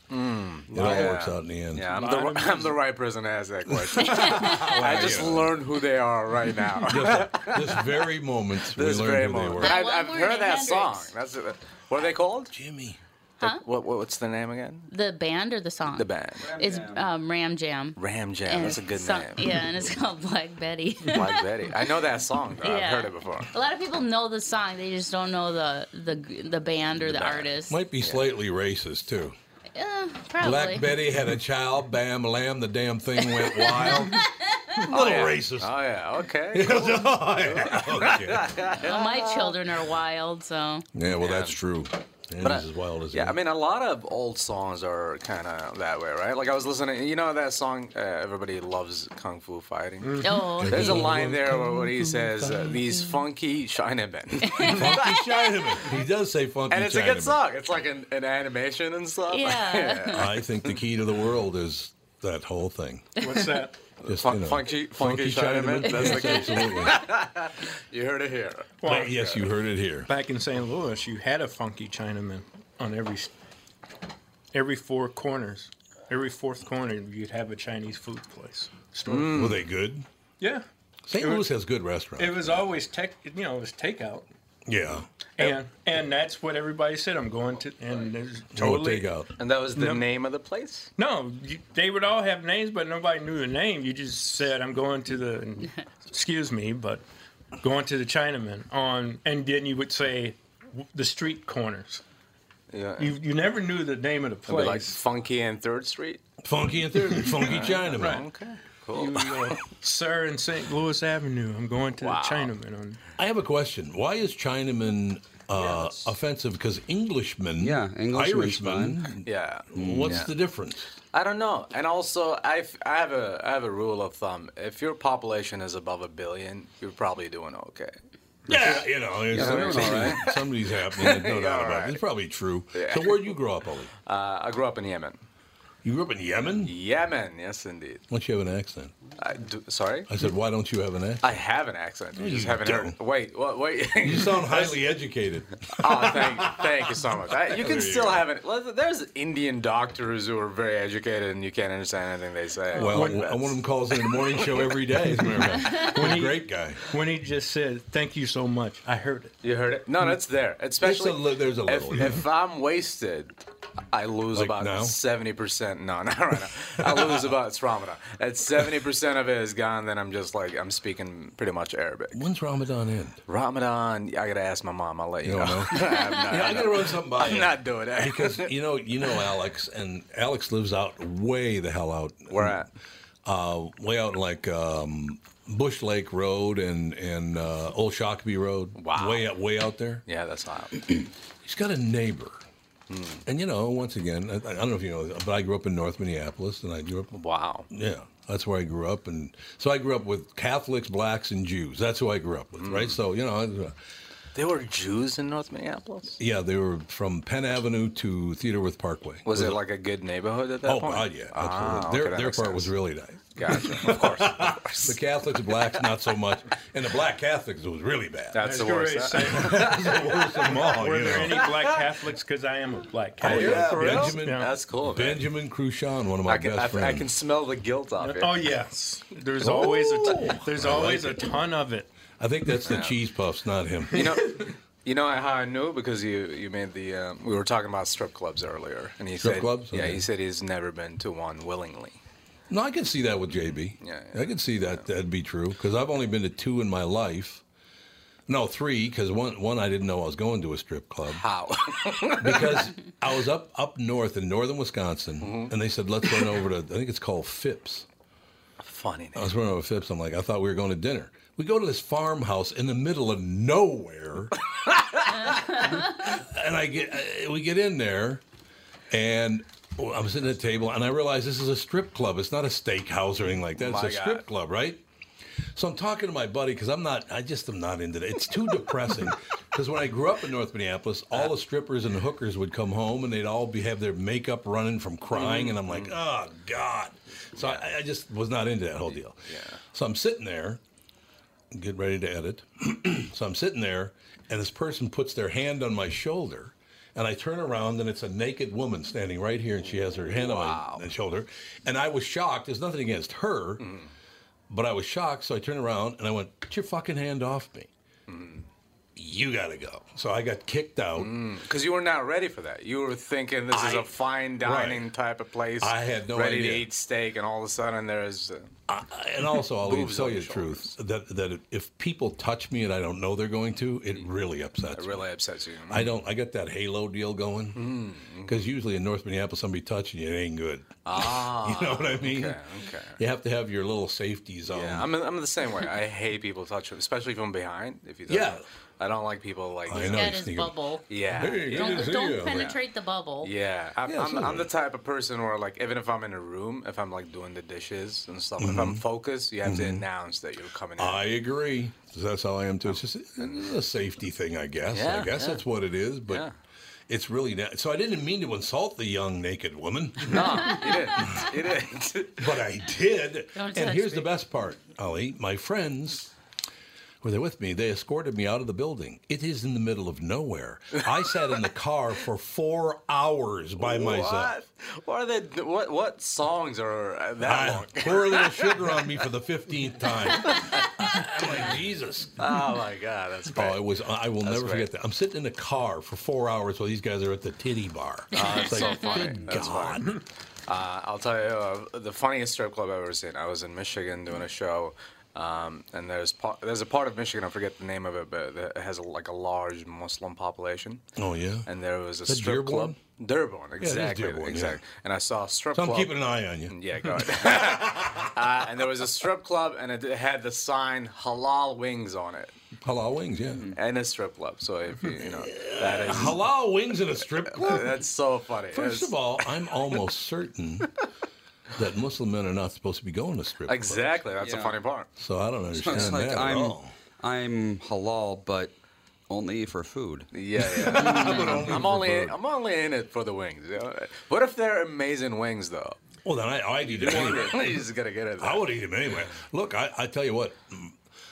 it all works out in the end. Mm, Yeah, I'm the, I'm the right person to ask that question. I just yeah. learned who they are right now. This very moment, this we learned very who moment. they were. That I've, one I've word heard in that Hendrix. song. That's it. What are they called? Jimmy. What, what, what's the name again? The band or the song? The band. It's um, Ram Jam. Ram Jam. And That's a good so- name. Yeah, and it's called Black Betty. Black Betty. I know that song. Though. Yeah. I've heard it before. A lot of people know the song, they just don't know the the the band or the, band. artist. Might be slightly racist, too. Eh, probably. Black Betty had a child, Bam Lam, the damn thing went wild. little racist. Oh yeah. Okay. Okay. Well, my children are wild, so Yeah, well, that's true. And I- it's as wild as Yeah, it I mean, a lot of old songs are kind of that way, right? Like I was listening, you know that song, uh, everybody loves kung fu fighting. oh, There's a line there where, where he says, uh, "These funky Chinamen," is. funky Chinaman. He does say funky and it's a Chinaman. good song. It's like an, an animation and stuff. yeah. I think the key to the world is that whole thing. What's that? Just, Fun- funky- funky Chinaman, Yes, that's the key. absolutely. you heard it here. But yes, you heard it here. back in St. Louis, you had a funky Chinaman on every every four corners. Every fourth corner, you'd have a Chinese food place store. Mm. Mm. Were they good? Yeah, St. Louis has good restaurants. it was always take. You know, it was takeout, yeah. and and that's what everybody said. I'm going to, and there's totally No takeout. And that was the No. name of the place. no. You, they would all have names, but nobody knew the name. You just said, "I'm going to the," excuse me, but going to the Chinaman on, and then you would say w- the street corners. Yeah. You you never knew the name of the It'd be place. like funky and Third Street. Funky and Third, Funky Chinaman. Okay. You, uh, sir, in St. Louis Avenue, I'm going to Wow. the Chinaman on. I have a question. Why is Chinaman uh, offensive? Because Englishman, Yeah, Englishman's Irishman. Yeah. What's Yeah. the difference? I don't know. And also, I've, I have a I have a rule of thumb. If your population is above a billion, you're probably doing okay. Yeah, you know, it's- they're doing something- all something's happening. No doubt about right. it. It's probably true. So where'd you grow up, Ollie? Uh, I grew up in Yemen. You grew up in Yemen. Yemen, yes, indeed. Why don't you have an accent? I do, sorry, I said, why don't you have an accent? I have an accent. You you just haven't. don't. heard- Wait, what? Wait. You sound highly educated. oh, thank, thank you so much. I, you can There you still go. have it. let- There's Indian doctors who are very educated and you can't understand anything they say. Well, Like, I that's- one of them calls in the morning show every day. As a matter of fact. He's a great guy. When he just said, "Thank you so much," I heard it. You heard it? No, that's there. There's Especially a, li- there's a if, little. if I'm wasted, I lose Like now? about seventy percent. No, not right now. I lose about it's Ramadan. At seventy percent of it is gone, then I'm just like I'm speaking pretty much Arabic. When's Ramadan end? Ramadan, I gotta ask my mom. I'll let you, You don't know. know? I'm, not, Yeah, I gotta run something by I'm you. not doing that because you know, you know Alex, and Alex lives out way the hell out. We're at uh, way out in like um, Bush Lake Road and and uh, Old Shakopee Road. Wow. way out, way out there. yeah, that's not. He's got a neighbor, Hmm. and you know, once again, I, I don't know if you know, this, but I grew up in North Minneapolis, and I grew up. Wow. Yeah, that's where I grew up, and so I grew up with Catholics, blacks, and Jews. That's who I grew up with, Hmm. right? So you know, I- There were Jews in North Minneapolis. yeah, they were from Penn Avenue to Theater with Parkway. Was it like a good neighborhood at that Oh point? God, yeah, absolutely. Ah, okay, their that their part makes was sense. really nice. Gotcha. Of course. Of course. The Catholics, the blacks, not so much, and the black Catholics it was really bad. That's the worst. Say, That's the worst of them all. Were Oh, you there know. Oh, any black Catholics? Because I am a black Catholic. yeah, for real? Benjamin- That's cool. man. Benjamin Cruchon, one of my I can, best I, I friends. can smell the guilt off it. Oh yes, there's always a t- Oh. there's always a ton of it. I think that's the cheese puffs, not him. You know, you know how I knew because you you made the um, we were talking about strip clubs earlier, and he Strip said, clubs? yeah, Okay. he said he's never been to one willingly. No, I can see that with JB. Yeah, yeah. I can see that that'd be true because I've only been to two in my life. No, three because one one I didn't know I was going to a strip club How? because I was up up north in northern Wisconsin Mm-hmm. and they said let's run over to I think it's called Phipps. Funny. I Name. was running over to Phipps. I'm like I thought we were going to dinner. We go to this farmhouse in the middle of nowhere, and I get I- we get in there, and I'm sitting at a table, and I realize this is a strip club. It's not a steakhouse or anything like that. It's My a God. strip club, right? So I'm talking to my buddy because I'm not. I just am not into it. It's too depressing. Because when I grew up in North Minneapolis, all the strippers and hookers would come home and they'd all be have their makeup running from crying, Mm-hmm. and I'm like, oh god. So I, I just was not into that whole deal. Yeah. So I'm sitting there, get ready to edit. so I'm sitting there, and this person puts their hand on my shoulder, and I turn around, and it's a naked woman standing right here, and she has her hand on my and shoulder, and I was shocked. There's nothing against her, Mm. but I was shocked, so I turned around and I went, "Get your fucking hand off me." Mm. You gotta go. So I got kicked out. Because you were not ready for that. You were thinking this is I- a fine dining right. type of place. I had no ready idea. to eat steak, and all of a sudden there's. Uh, And also, I'll even Boobs tell on you the the truth that that if people touch me and I don't know they're going to, it really upsets Mm. it me. really upsets you. Mm-hmm. I don't. I got that halo deal going Mm, because usually in North Minneapolis, somebody touching you, it ain't good. Ah, you know what I mean? okay, okay. You have to have your little safety zone. Yeah, I'm, I'm the same way. I hate people touching, especially from behind. If you touch Yeah. me. I don't like people like. I know. Got you his sneaker. bubble. Yeah. Hey, good to Don't, see you. don't penetrate the bubble. Yeah, I'm, Yeah, I'm, I'm absolutely. the type of person where, like, even if I'm in a room, if I'm like doing the dishes and stuff, if I'm focused, you have to announce that you're coming in. Mm-hmm. I agree. That's how I am too. It's just a, a safety thing, I guess. Yeah, I guess yeah. that's what it is. But Yeah. it's really not. So I didn't mean to insult the young naked woman, no, you didn't. You didn't. but I did. Don't and touch here's the me. best part, Ali. My friends were there with me. They escorted me out of the building. It is in the middle of nowhere. I sat in the car for four hours by myself. What? What are they? What what songs are uh, that I long? pour a little sugar on me for the fifteenth time. I'm like Jesus. Oh my god, that's Oh, great. it was. I will never great. forget that. I'm sitting in a car for four hours while these guys are at the titty bar. Ah, that's so funny. Good That's God. funny. Uh, I'll tell you uh, the funniest strip club I've ever seen. I was in Michigan doing a show, um, and there's pa- there's a part of Michigan I forget the name of it, but it has like a large Muslim population. Oh yeah. and there was a that strip Dearborn? club. Dearborn, is exactly, Dearborn, yeah. exactly. And I saw a strip So I'm club. keeping an eye on you. yeah, go ahead. uh, and there was a strip club, and it had the sign "Halal Wings" on it, Halal wings, yeah. and a strip club. So if you, you know, that is Halal wings in a strip club? that's so funny. First It's- of all, I'm almost certain that Muslim men are not supposed to be going to strip clubs. exactly, that's the Yeah. funny part. So I don't understand It's like that at I'm, all. I'm halal, but only for food. Yeah, yeah. I'm only I'm only in it for the wings. you know? What if they're amazing wings though? Well, then I, I'd eat it anyway. you just gotta get it. I would eat him anyway. Look, I, I tell you what,